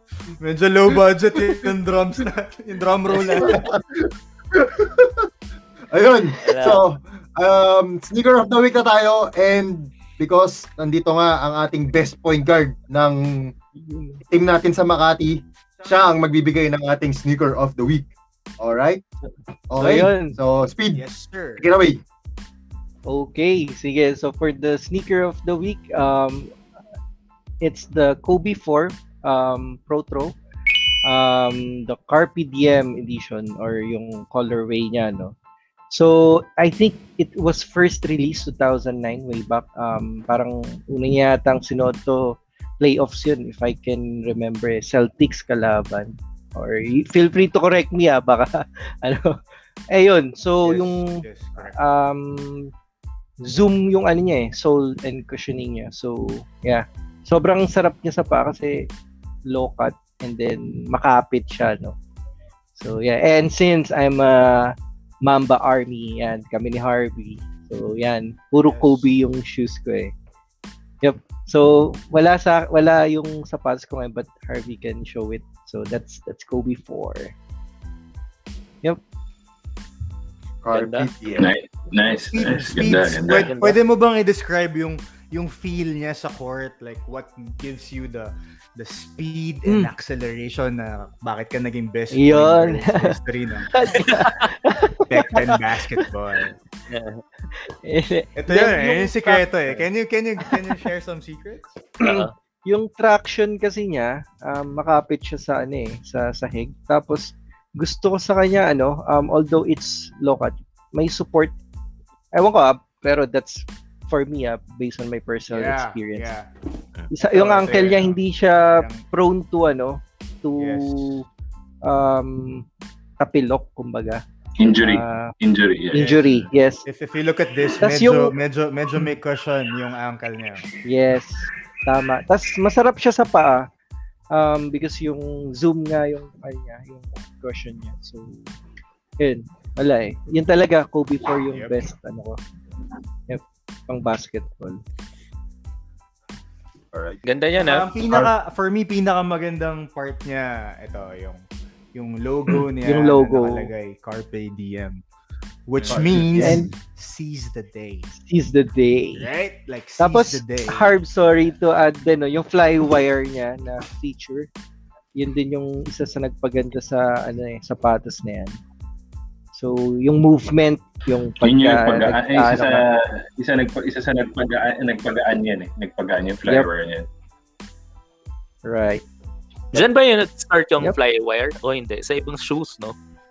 Medyo low budget eh, yung drums natin, yung drum roll natin. Ayun. Wala. So, um, sneaker of the week na tayo and because nandito nga ang ating best point guard ng team natin sa Makati, siya ang magbibigay ng ating sneaker of the week. Alright? Okay. So, yun. So, speed. Yes, sir. Take it away. Okay, sige. So for the sneaker of the week, um, it's the Kobe 4 um, Protro. Um, the Carpe Diem edition or yung colorway niya, no? So, I think it was first released 2009, way back. Um, parang una niya yatang sinuot to playoffs yun, if I can remember. Celtics kalaban. Or feel free to correct me, ah, baka, ano. Ayun, so Yes, yung Yes, correct. um, zoom yung ano niya eh, sole and cushioning niya. So, yeah. Sobrang sarap niya sa pa kasi low cut and then makapit siya, no? So, yeah. And since I'm a Mamba Army, yan, kami ni Harvey. So, yan. Puro Yes. Kobe yung shoes ko eh. Yep. So, wala sa wala yung sapatos ko ngayon but Harvey can show it. So, that's that's Kobe 4. Carpe Ganda. diem. Nice, nice, nice. Speeds, Ganda, ganda. pwede, pwede mo bang i-describe yung yung feel niya sa court? Like, what gives you the the speed and Mm. acceleration na bakit ka naging best Yun. player sa history ng Tekken basketball? Ito yun, eh. Yung sikreto eh. Can you, can you, can you share some secrets? Oo. yung traction kasi niya, um, makapit siya sa ano eh, sa sahig. Tapos gusto ko sa kanya ano, um, although it's low cut, may support. Ewan ko ah, pero that's for me ah, based on my personal experience. Uh, yeah. Um, Isa, yung Oh, ankle sige. niya hindi siya Parang- prone to ano, to Yes. um tapilok kumbaga. Injury, Ah, injury. Yeah. injury. Yes. If, if you look at this, Tas medyo, yung- medyo, medyo may cushion yung ankle niya. Yes, tama. Tapos masarap siya sa paa. Um, because yung zoom nga yung ano niya, yung cushion niya. So, yun. Wala eh. Yun talaga, Kobe 4 yung Yep. best, ano ko. Yep. Pang basketball. Alright. Ganda ah. yan, Um, ha? Ang pinaka, for me, pinaka magandang part niya, ito, yung yung logo niya. Yung logo. Na nakalagay, Carpe Diem. Which Carpe means, Diem. seize the day. Seize the day. Right? Like, seize Tapos, the day. Harb, sorry to add din, no, yung flywire niya na feature. Yun din yung isa sa nagpaganda sa ano eh, sapatos na yan. So, yung movement, yung pagka... Yun yung nagpagaan. Eh, isa sa, nag- ano isa, nagpa, isa sa nagpagaan, nagpagaan yan eh. Nagpagaan yung flyover niyan. ka. Right. Diyan ba yun start yung Yep. flywire? O hindi. Sa ibang shoes, no?